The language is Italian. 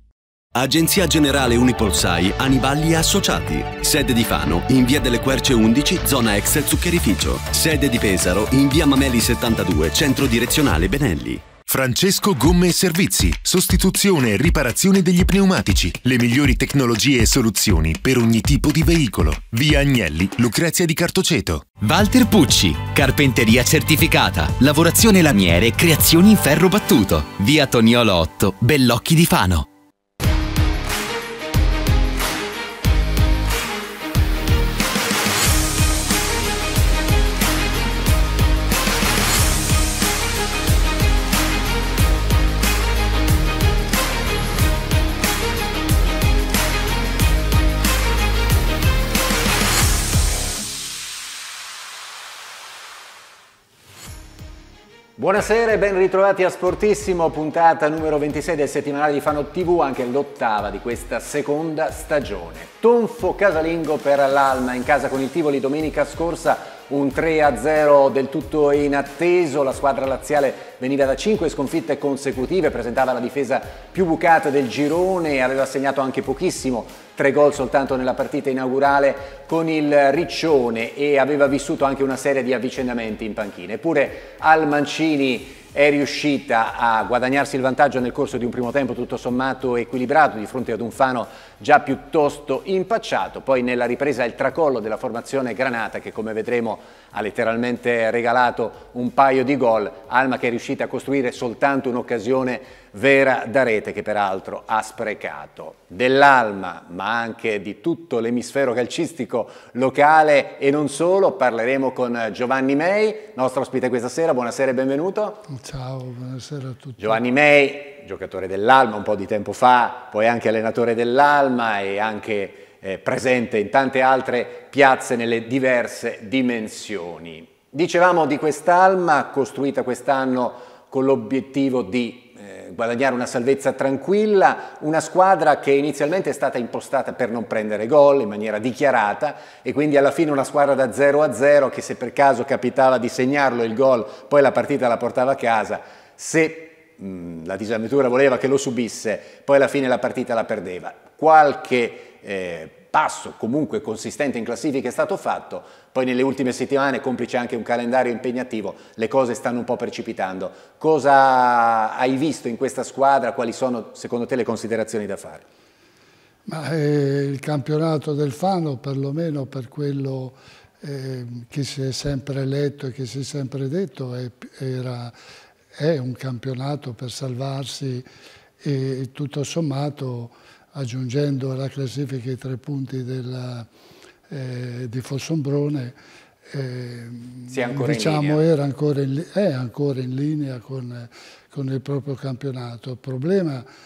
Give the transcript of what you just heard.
Agenzia Generale Unipolsai Aniballi Associati. Sede di Fano in via delle Querce 11, zona ex zuccherificio. Sede di Pesaro in via Mameli 72, centro direzionale Benelli. Francesco Gomme e Servizi, sostituzione e riparazione degli pneumatici, le migliori tecnologie e soluzioni per ogni tipo di veicolo. Via Agnelli, Lucrezia di Cartoceto. Walter Pucci, carpenteria certificata, lavorazione lamiere e creazioni in ferro battuto. Via Toniolo 8, Bellocchi di Fano. Buonasera e ben ritrovati a Sportissimo, puntata numero 26 del settimanale di Fano TV, anche l'ottava di questa seconda stagione. Tonfo casalingo per l'Alma in casa con il Tivoli domenica scorsa un 3-0 del tutto inatteso, la squadra laziale veniva da 5 sconfitte consecutive, presentava la difesa più bucata del girone e aveva segnato anche pochissimo, tre gol soltanto nella partita inaugurale con il Riccione e aveva vissuto anche una serie di avvicendamenti in panchina. Eppure Al Mancini è riuscita a guadagnarsi il vantaggio nel corso di un primo tempo tutto sommato equilibrato di fronte ad un Fano già piuttosto impacciato, poi nella ripresa il tracollo della formazione Granata che come vedremo ha letteralmente regalato un paio di gol, Alma che è riuscita a costruire soltanto un'occasione vera da rete che peraltro ha sprecato. Dell'Alma ma anche di tutto l'emisfero calcistico locale e non solo parleremo con Giovanni May, nostro ospite questa sera, buonasera e benvenuto. Ciao, buonasera a tutti. Giovanni May, giocatore dell'Alma un po' di tempo fa, poi anche allenatore dell'Alma e anche eh, presente in tante altre piazze nelle diverse dimensioni. Dicevamo di quest'Alma costruita quest'anno con l'obiettivo di guadagnare una salvezza tranquilla, una squadra che inizialmente è stata impostata per non prendere gol in maniera dichiarata e quindi alla fine una squadra da 0 a 0 che se per caso capitava di segnarlo il gol, poi la partita la portava a casa, se mh, la disavventura voleva che lo subisse, poi alla fine la partita la perdeva. Qualche eh, passo comunque consistente in classifica è stato fatto, poi nelle ultime settimane, complice anche un calendario impegnativo, le cose stanno un po' precipitando. Cosa hai visto in questa squadra? Quali sono secondo te le considerazioni da fare? Ma, eh, il campionato del Fano, perlomeno per quello eh, che si è sempre letto e che si è sempre detto, è, era, è un campionato per salvarsi e tutto sommato aggiungendo alla classifica i tre punti della, eh, di Fossombrone, eh, diciamo, era ancora in, è ancora in linea con, con, il proprio campionato. Il problema